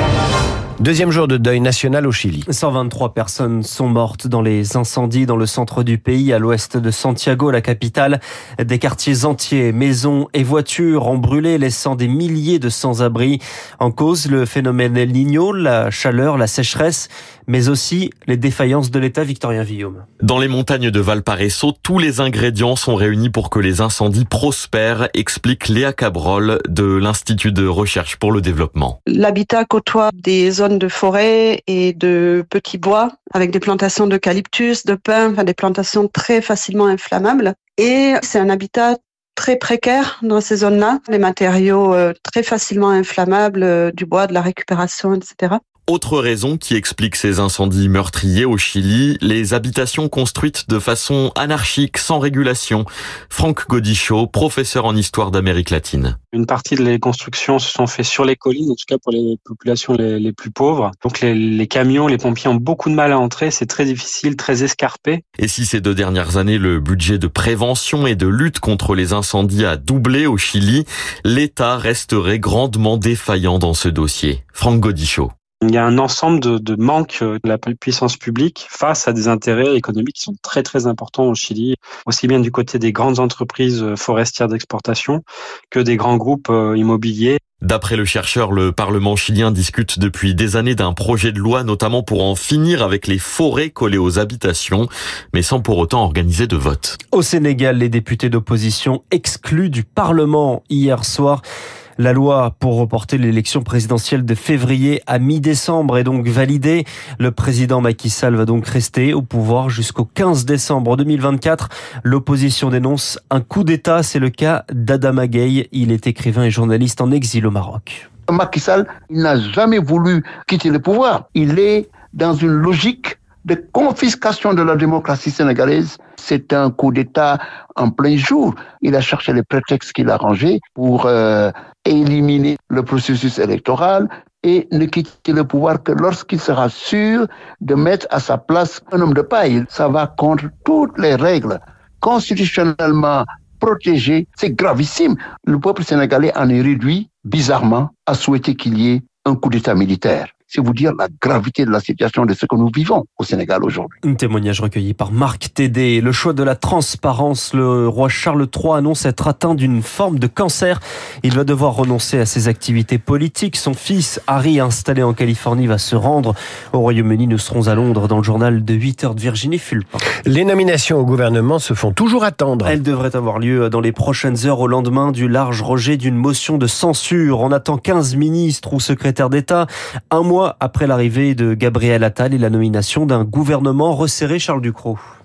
Deuxième jour de deuil national au Chili. 123 personnes sont mortes dans les incendies dans le centre du pays, à l'ouest de Santiago, la capitale. Des quartiers entiers, maisons et voitures ont brûlé, laissant des milliers de sans-abri. En cause, le phénomène El Niño, la chaleur, la sécheresse, mais aussi les défaillances de l'État Victorien Villaume. Dans les montagnes de Valparaiso, tous les ingrédients sont réunis pour que les incendies prospèrent, explique Léa Cabrol de l'Institut de recherche pour le développement. L'habitat côtoie des zones de forêt et de petits bois avec des plantations d'eucalyptus, de pins, enfin des plantations très facilement inflammables. Et c'est un habitat très précaire dans ces zones-là, les matériaux euh, très facilement inflammables, euh, du bois, de la récupération, etc. Autre raison qui explique ces incendies meurtriers au Chili, les habitations construites de façon anarchique, sans régulation. Franck Godichaud, professeur en histoire d'Amérique latine. Une partie de les constructions se sont faites sur les collines, en tout cas pour les populations les, plus pauvres. Donc les, les, camions, les pompiers ont beaucoup de mal à entrer, c'est très difficile, très escarpé. Et si ces deux dernières années, le budget de prévention et de lutte contre les incendies a doublé au Chili, l'État resterait grandement défaillant dans ce dossier. Franck Godichaud. Il y a un ensemble de, de manques de la puissance publique face à des intérêts économiques qui sont très très importants au Chili, aussi bien du côté des grandes entreprises forestières d'exportation que des grands groupes euh, immobiliers. D'après le chercheur, le Parlement chilien discute depuis des années d'un projet de loi, notamment pour en finir avec les forêts collées aux habitations, mais sans pour autant organiser de vote. Au Sénégal, les députés d'opposition exclus du Parlement hier soir. La loi pour reporter l'élection présidentielle de février à mi-décembre est donc validée. Le président Macky Sall va donc rester au pouvoir jusqu'au 15 décembre 2024. L'opposition dénonce un coup d'État. C'est le cas d'Adama Gueye. Il est écrivain et journaliste en exil au Maroc. Macky Sall n'a jamais voulu quitter le pouvoir. Il est dans une logique de confiscation de la démocratie sénégalaise. C'est un coup d'État en plein jour. Il a cherché les prétextes qu'il a rangés pour euh, éliminer le processus électoral et ne quitter le pouvoir que lorsqu'il sera sûr de mettre à sa place un homme de paille. Ça va contre toutes les règles constitutionnellement protégées. C'est gravissime. Le peuple sénégalais en est réduit, bizarrement, à souhaiter qu'il y ait un coup d'État militaire c'est vous dire la gravité de la situation de ce que nous vivons au Sénégal aujourd'hui. Un témoignage recueilli par Marc Tédé. Le choix de la transparence. Le roi Charles III annonce être atteint d'une forme de cancer. Il va devoir renoncer à ses activités politiques. Son fils, Harry, installé en Californie, va se rendre au Royaume-Uni. Nous serons à Londres dans le journal de 8 heures de Virginie Fulpin. Les nominations au gouvernement se font toujours attendre. Elles devraient avoir lieu dans les prochaines heures au lendemain du large rejet d'une motion de censure. On attend 15 ministres ou secrétaires d'État. Un mois après l'arrivée de Gabriel Attal et la nomination d'un gouvernement resserré Charles Ducrot.